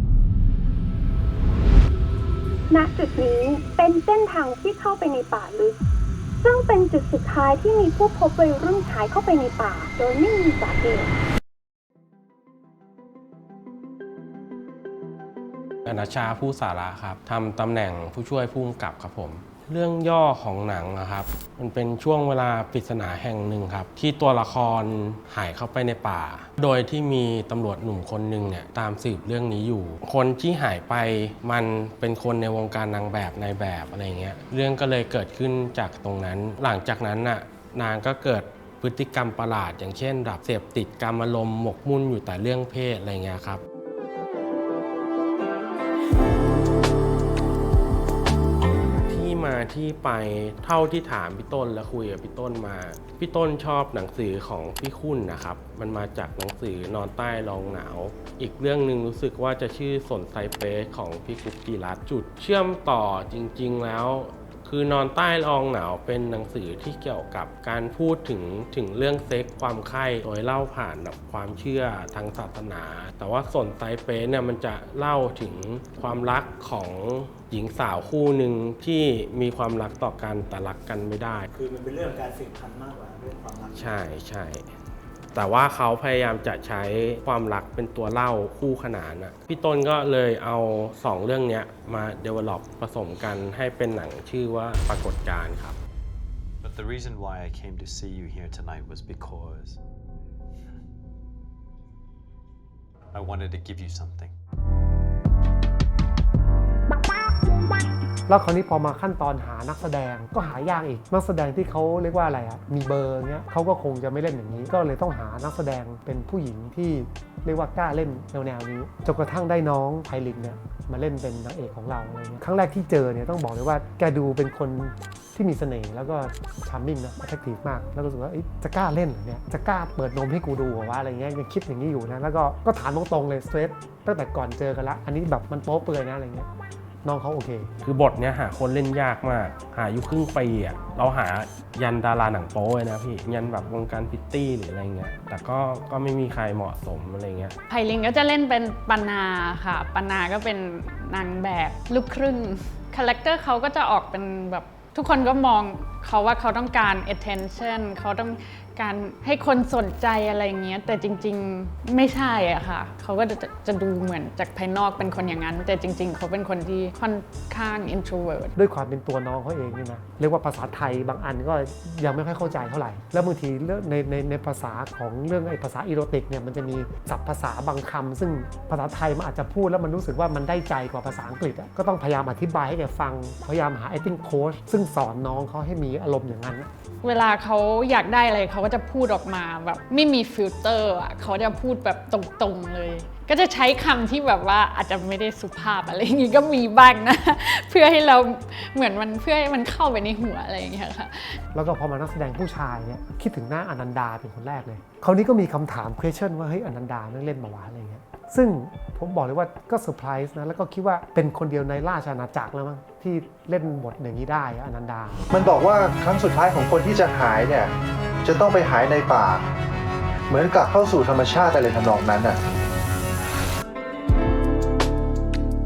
ณจุดนี้เป็นเส้นทางที่เข้าไปในป่าลึก ซึ่งเป็นจุดสุดท้ายที่มีผู้พบวัยรุ่นหายเข้าไปในป่า โดยไม่มีสาเหตุอนาชาผู้สาระครับทำตำแหน่งผู้ช่วยผู้กำกับครับผม เรื่องย่อของหนังนะครับ มันเป็นช่วงเวลาปริศนาแห่งหนึ่งครับ ที่ตัวละครหายเข้าไปในป่า โดยที่มีตำรวจหนุ่มคนหนึ่งเนี่ยตามสืบเรื่องนี้อยู่ คนที่หายไปมันเป็นคนในวงการนางแบบนายแบบอะไรเงี้ย เรื่องก็เลยเกิดขึ้นจากตรงนั้น หลังจากนั้นน่ะนางก็เกิดพฤติกรรมประหลาด อย่างเช่นดับเสพติดกรรมอารมณ์หมกมุ่นอยู่แต่เรื่องเพศอะไรเงี้ยครับ ที่มาที่ไปเท่าที่ถามพี่ต้นและคุยกับพี่ต้นมา พี่ต้นชอบหนังสือของพี่คุณนะครับ มันมาจากหนังสือนอนใต้รองหนาว อีกเรื่องหนึ่งรู้สึกว่าจะชื่อสนไซเปสของพี่กุ๊กกีรัตจุดเชื่อมต่อจริง ๆ แล้ว คือนอนใต้รองหนาวเป็นหนังสือที่เกี่ยวกับการพูดถึงถึงเรื่องเซ็กความไข้โดยเล่าผ่านแบบความเชื่อทางศาสนา แต่ว่าส่วนไซเปสเนี่ยมันจะเล่าถึงความรักของหญิงสาวคู่หนึ่งที่มีความรักต่อกันแต่รักกันไม่ได้ คือมันเป็นเรื่องการสืบพันธุ์มากกว่าเรื่องความรัก ใช่ใช่ แต่ว่าเขาพยายามจะใช้ความรักเป็นตัวเล่าคู่ขนานนะพี่ต้นก็เลยเอาสองเรื่องเนี้ยมา develop ผสมกันให้เป็นหนังชื่อว่าปรากฏการณ์ครับ But the reason why I came to see you here tonight was because I wanted to give you something. แล้วคราวนี้พอมาขั้นตอนหานักแสดงก็หายากอีก นักแสดงที่เขาเรียกว่าอะไรอะมีเบอร์เงี้ยเขาก็คงจะไม่เล่นอย่างนี้ ก็เลยต้องหานักแสดงเป็นผู้หญิงที่เรียกว่ากล้าเล่นแนวๆนี้จนกระทั่งได้น้องไพลินเนี่ยมาเล่นเป็นนางเอกของเราอะไรเงี้ยครั้งแรกที่เจอเนี่ยต้องบอกเลยว่าแกดูเป็นคนที่มีเสน่ห์แล้วก็ชาร์มมิ่งนะแอคทีฟมาก แล้วก็รู้สึกว่าจะกล้าเล่นเหรอเนี่ยจะกล้าเปิดนมให้กูดูเหรอวะอะไรเงี้ยยังคิดอย่างนี้อยู่นะแล้วก็ก็ถามตรงๆเลยสเตรทตั้งแต่ก่อนเจอกันละ อันนี้แบบมันโป๊เปื่อยนะอะไรเงี้ย น้องเขาโอเค คือบทเนี้ยหาคนเล่นยากมาก หาอยู่ครึ่งปีอะเราหายันดาราหนังโป๊เลยนะพี่ยันแบบวงการพิตตี้หรืออะไรเงี้ยแต่ก็ก็ไม่มีใครเหมาะสมอะไรเงี้ยไพลินก็จะเล่นเป็นปนาค่ะปนาก็เป็นนางแบบลูกครึ่งคาแรคเตอร์เขาก็จะออกเป็นแบบทุกคนก็มองเขาว่าเขาต้องการ attention เขาต้อง การให้คนสนใจอะไรเงี้ยแต่จริงๆไม่ใช่อะค่ะเขาก็จะจะดูเหมือนจากภายนอกเป็นคนอย่างนั้น แต่จริง ๆ เขาเป็นคนที่ค่อนข้าง introvert ด้วยความเป็นตัวน้องเขาเองนี่นะเรียกว่าภาษาไทยบางอันก็ยังไม่ค่อยเข้าใจเท่าไหร่ แล้วบางทีเรื่องในในในภาษาของเรื่องไอ้ภาษาอีโรติกเนี่ยมันจะมีศัพท์ภาษาบางคำซึ่งภาษาไทยมันอาจจะพูดแล้วมันรู้สึกว่ามันได้ใจกว่าภาษาอังกฤษก็ต้องพยายามอธิบายให้แกฟังพยายามหา acting coach ซึ่งสอนน้องเขาให้มีอารมณ์อย่างนั้น เวลาเขาอยากได้อะไรเขาก็จะพูดออกมาแบบไม่มีฟิลเตอร์อะเขาจะพูดแบบตรงๆเลย ก็จะใช้คำที่แบบว่าอาจจะไม่ได้สุภาพอะไรอย่างงี้ก็มีบ้างนะ เพื่อให้เราเหมือนมันเพื่อให้มันเข้าไปในหัวอะไรอย่างเงี้ยค่ะ แล้วก็พอมานักแสดงผู้ชายเนี่ยคิดถึงหน้าอนันดาเป็นคนแรกเลย คราวนี้ก็มีคำถาม question ว่าเฮ้ยอนันดาแม่งเล่นมาวะอะไรเงี้ย ซึ่งผมบอกเลยว่าก็เซอร์ไพรส์นะแล้วก็คิดว่าเป็นคนเดียวในราชอาณาจักรแล้วมั้งที่เล่นบทอย่างนี้ได้อะอนันดา มันบอกว่าครั้งสุดท้ายของคนที่จะหายเนี่ย จะต้องไปหายในป่า เหมือนกับเข้าสู่ธรรมชาติอะไรทำนองนั้นน่ะ